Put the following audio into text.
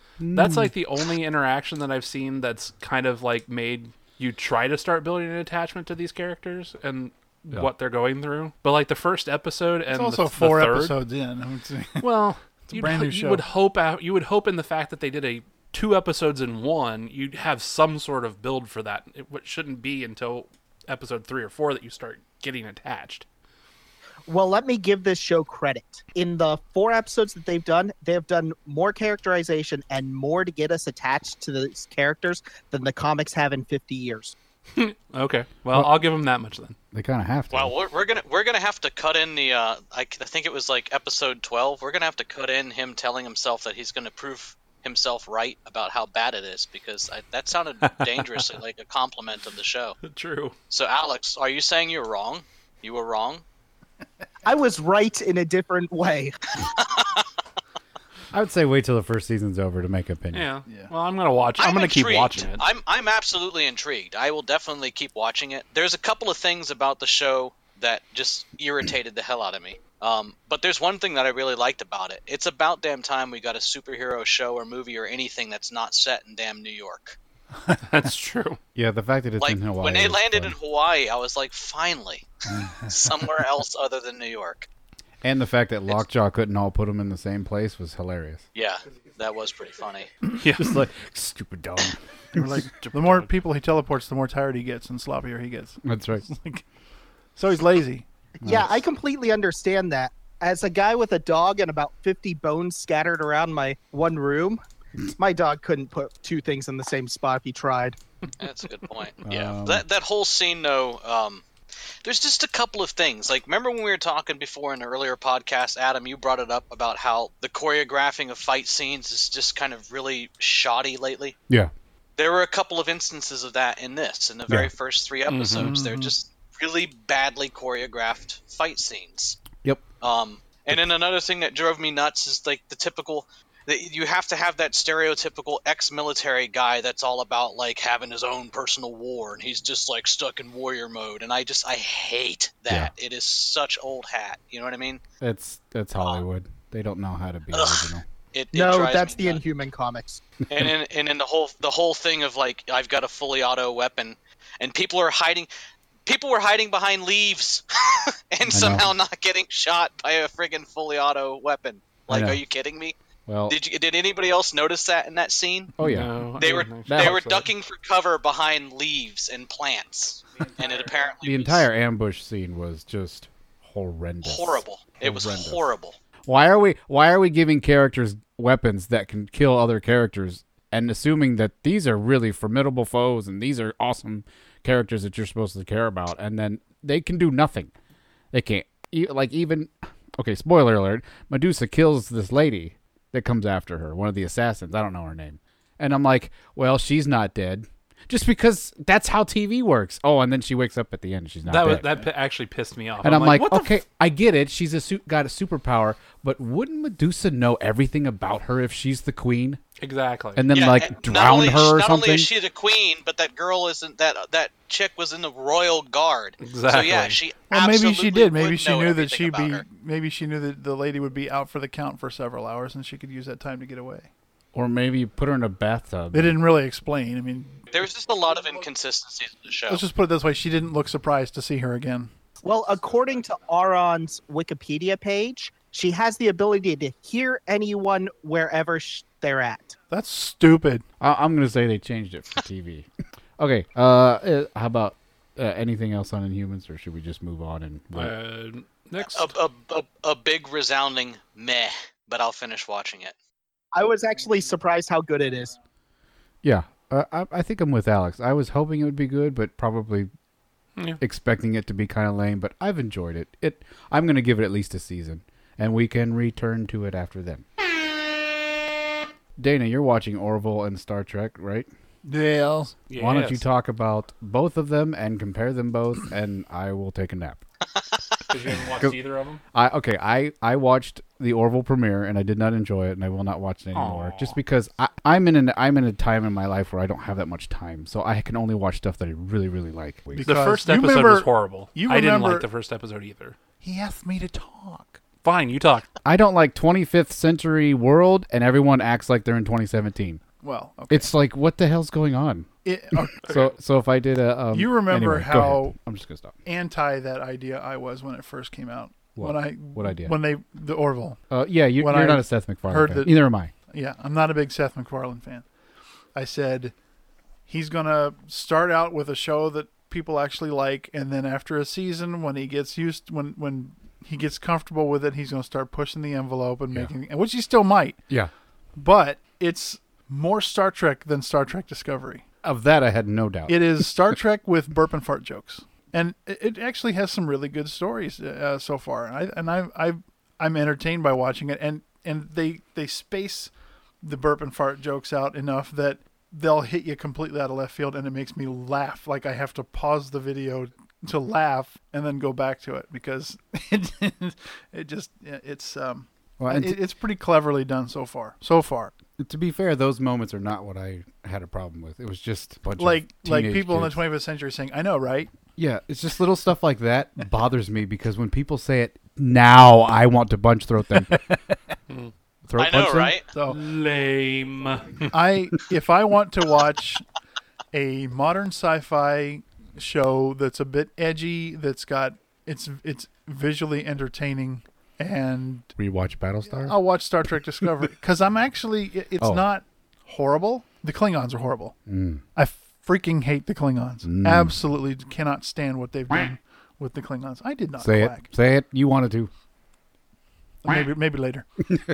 Mm. That's like the only interaction that I've seen that's kind of like made you try to start building an attachment to these characters and what they're going through. But like the first episode and It's also the, the four third, episodes in. Well, a you'd, brand ho- new you show. would hope out. You would hope in the fact that they did a two episodes in one, you'd have some sort of build for that. It, what shouldn't be until episode three or four that you start getting attached. Well, let me give this show credit. In the four episodes that they've done, they've done more characterization and more to get us attached to these characters than the comics have in 50 years. Okay. Well, I'll give them that much then. They kind of have to. Well, we're, we're gonna we're gonna have to cut in the. Uh, I, c- I think it was like episode twelve. We're gonna have to cut in him telling himself that he's gonna prove himself right about how bad it is because I, that sounded dangerously like a compliment of the show. True. So, Alex, are you saying you're wrong? You were wrong. I was right in a different way. I would say wait till the first season's over to make an opinion. Yeah. Yeah. Well, I'm gonna watch. I'm, gonna keep intrigued. watching it. I'm I'm absolutely intrigued. I will definitely keep watching it. There's a couple of things about the show that just irritated the hell out of me. Um, but there's one thing that I really liked about it. It's about damn time we got a superhero show or movie or anything that's not set in damn New York. That's true. Yeah, the fact that it's Like in Hawaii. when they is landed fun. in Hawaii, I was like, finally, somewhere else other than New York. and the fact that Lockjaw couldn't all put them in the same place was hilarious. Yeah, that was pretty funny. Yeah. Just like stupid dog. We're like, the more people he teleports, the more tired he gets and sloppier he gets. That's right. So he's lazy. Yeah, I completely understand that. As a guy with a dog and about 50 bones scattered around my one room, my dog couldn't put two things in the same spot if he tried. That's a good point. Yeah, Um, that that whole scene though, um, there's just a couple of things. Like, remember when we were talking before in an earlier podcast, Adam, you brought it up about how the choreographing of fight scenes is just kind of really shoddy lately. Yeah. There were a couple of instances of that in this, in the very first three episodes. They're Mm-hmm. just really badly choreographed fight scenes. Yep. Um, and then another thing that drove me nuts is like the typical that you have to have that stereotypical ex-military guy that's all about like having his own personal war and he's just like stuck in warrior mode and I just I hate that. It is such old hat. You know what I mean? That's Uh, that's Hollywood. They don't know how to be original. It, it No, drives that's me the nuts. Inhuman comics. and in, and in the whole the whole thing of like I've got a fully auto weapon, and people are hiding, people were hiding behind leaves, and somehow not getting shot by a friggin' fully auto weapon. I Like, know. are you kidding me? Well, Did you did anybody else notice that in that scene? oh yeah. No, I They were didn't they actually were see that. ducking for cover behind leaves and plants, and it apparently The was entire ambush scene was just horrendous. horrible. It was Horrendous. horrible. Why are we why are we giving characters weapons that can kill other characters and assuming that these are really formidable foes and these are awesome characters that you're supposed to care about and then they can do nothing. They can't e- like even okay, spoiler alert, Medusa kills this lady that comes after her, one of the assassins, I don't know her name. And I'm like, well, she's not dead. Just because that's how TV works. Oh, and then she wakes up at the end and she's not That dead. was that p- actually pissed me off. And I'm, like, what the okay, I get it. She's a suit, got a superpower, but wouldn't Medusa know everything about her if she's the queen? f- exactly. And then Yeah, like and not drown only, her or not something? only is she the queen, but that girl isn't that that chick was in the royal guard. So yeah, Exactly. she. Well, maybe she absolutely did. Maybe would she know knew that everything she'd about be. her. Maybe she knew that the lady would be out for the count for several hours, and she could use that time to get away. or maybe you put her in a bathtub. They didn't really explain. I mean, There was just a lot of inconsistencies in the show. let's just put it this way: she didn't look surprised to see her again. Well, according to Aron's Wikipedia page, she has the ability to hear anyone wherever sh- they're at. That's stupid. I- I'm gonna say they changed it for TV. okay, uh, uh, how about uh, anything else on Inhumans, or should we just move on and? wait? Uh, next. a, a, a, a big resounding meh, but I'll finish watching it. I was actually surprised how good it is. yeah, uh, I-, I think I'm with Alex. I was hoping it would be good, but probably. Yeah. Expecting it to be kind of lame, but I've enjoyed it. It I'm gonna give it at least a season, and we can return to it after then. Dana, you're watching Orville and Star Trek, right? Yeah. Why don't you Yes. talk about both of them and compare them both, and I will take a nap. 'Cause you haven't watched either of them. I okay, I I watched the Orville premiere and I did not enjoy it, and I will not watch it anymore, Aw. just because I, I'm in an I'm in a time in my life where I don't have that much time, so I can only watch stuff that I really really like. The Because first you episode remember- was horrible. you I didn't like remember- the first episode either. He asked me to talk. Fine, you talk. I don't like 25th century world, and everyone acts like they're in 2017. Well, okay. It's like, what the hell's going on? It- uh, So, so if I did a, um, You remember anyway, go ahead. how- I'm just gonna stop. anti that idea I was when it first came out. What? When I What idea? When they the Orville. Uh, yeah, you, when you're I not a Seth MacFarlane. heard fan. that- Neither am I. Yeah, I'm not a big Seth MacFarlane fan. I said he's gonna start out with a show that people actually like, and then after a season, when he gets used, when when he gets comfortable with it, he's gonna start pushing the envelope and making, and which he still might, Yeah. but it's more Star Trek than Star Trek Discovery. Of that, I had no doubt. It is Star Trek with burp and fart jokes, and it- it actually has some really good stories uh, so far. I, and I, I, I'm entertained by watching it, and and they they space the burp and fart jokes out enough that they'll hit you completely out of left field, and it makes me laugh. Like I have to pause the video to laugh and then go back to it because it, it just it's um Well, and it, it's pretty cleverly done so far. So far, t- to be fair, those moments are not what I had a problem with. It was just a bunch like of like teenage people in the kids. 25th century saying, "I know, right." Yeah, it's just little stuff like that bothers me because when people say it now, I want to bunch throat them. throat I know, punch them? right? So Lame. I if I want to watch a modern sci-fi show that's a bit edgy, that's got it's it's visually entertaining, and Rewatch Battlestar. I'll watch Star Trek Discovery because I'm actually it- it's Oh. Mm. not horrible. The Klingons are horrible. I freaking hate the Klingons. Absolutely cannot stand what they've done with the Klingons. I did not Say it. quack. Say it. You wanted to. Maybe maybe later.